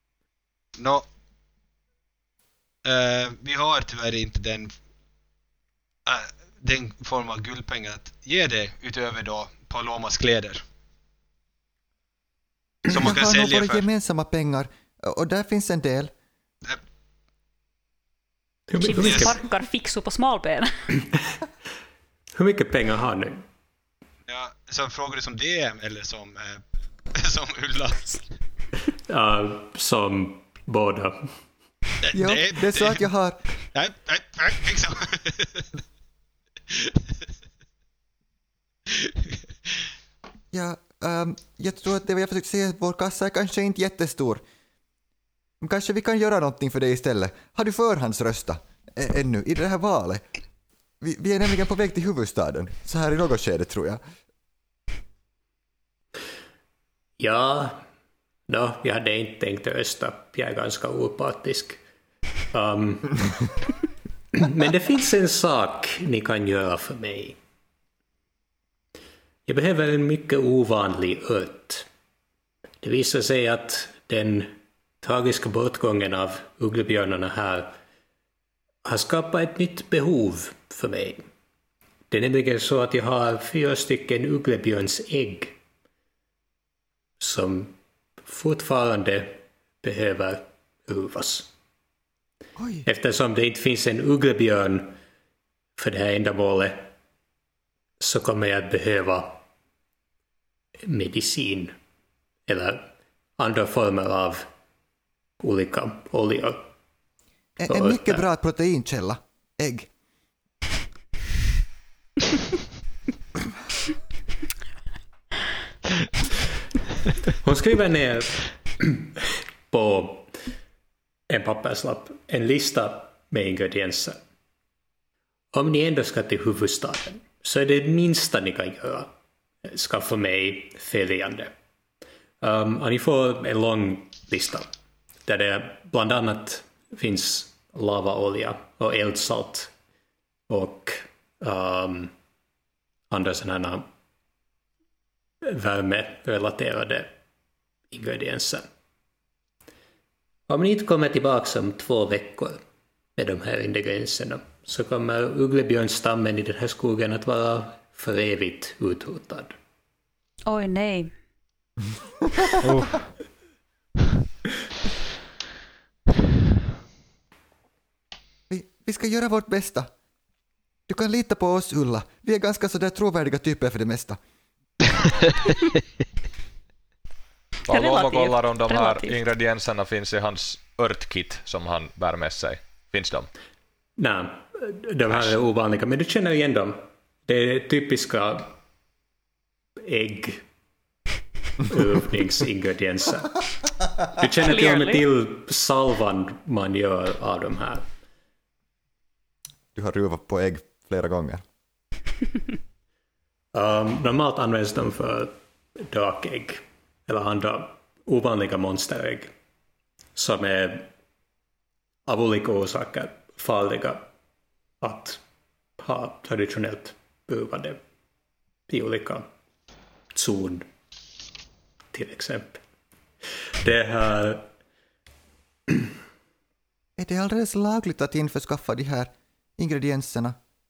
Nå, eh, vi har tyvärr inte den, uh, den form av guldpengar att ge dig utöver då Palomas kläder. Som man kan har nog sälja våra för. gemensamma pengar och där finns en del. Chips sparkar fixo på smalben. hur mycket pengar har ni? Ja, så frågar du som DM eller som, eh, som Ulla? Uh, som båda. Jo, det är så att jag har... Nej, nej, nej, liksom. Ja, Ehm, jag tror att det jag försökte säga vår kassa är kanske inte jättestor. Men kanske vi kan göra någonting för dig istället. Har du förhandsröstat ä- e, ännu i det här valet? Vi, vi är nämligen på väg till huvudstaden, så här i något skede tror jag. Ja, no, jag hade inte tänkt rösta. Jag är ganska opartisk. Um, men det finns en sak ni kan göra för mig. Jag behöver en mycket ovanlig ört. Det visar sig att den tragiska bortgången av ugglebjörnarna här har skapat ett nytt behov för mig. Det är nämligen så att jag har fyra stycken ugglebjörnsägg som fortfarande behöver uvas. Oj, Eftersom det inte finns en ugglebjörn för det här ändamålet så kommer jag att behöva medicin eller andra former av olika oljor. en, en mycket bra proteinkälla. Ägg. Hon skriver ner på en papperslapp en lista med ingredienser. Om ni ändå ska till huvudstaden så är det minsta ni kan göra skaffa mig följande. Um, ehm, och ni får en lång lista där det bland annat finns lavaolja och eldsalt och um, andra sådana värmerelaterade ingredienser. Om ni inte kommer tillbaka om två veckor med de här ingredienserna så kommer ugglebjörnstammen i den här skogen att vara för evigt utrotad. Oj nej. Vi, vi ska göra vårt bästa. Du kan lita på oss Ulla. Vi är ganska sådär trovärdiga typer för det mesta. Paloma kollar om de här relativt. ingredienserna finns i hans örtkit som han bär med sig. Finns de? Nej, de här är ovanliga, men du känner igen dem. Det är typiska äggövningsingredienser. Du känner till och med till salvan man gör av de här. Du har ruvat på ägg flera gånger. Um, normalt används de för drakägg eller andra ovanliga monsterägg som är av olika orsaker farliga att ha traditionellt burvade i olika zon till exempel. Det här, Är det alldeles lagligt att införskaffa de här ingredienserna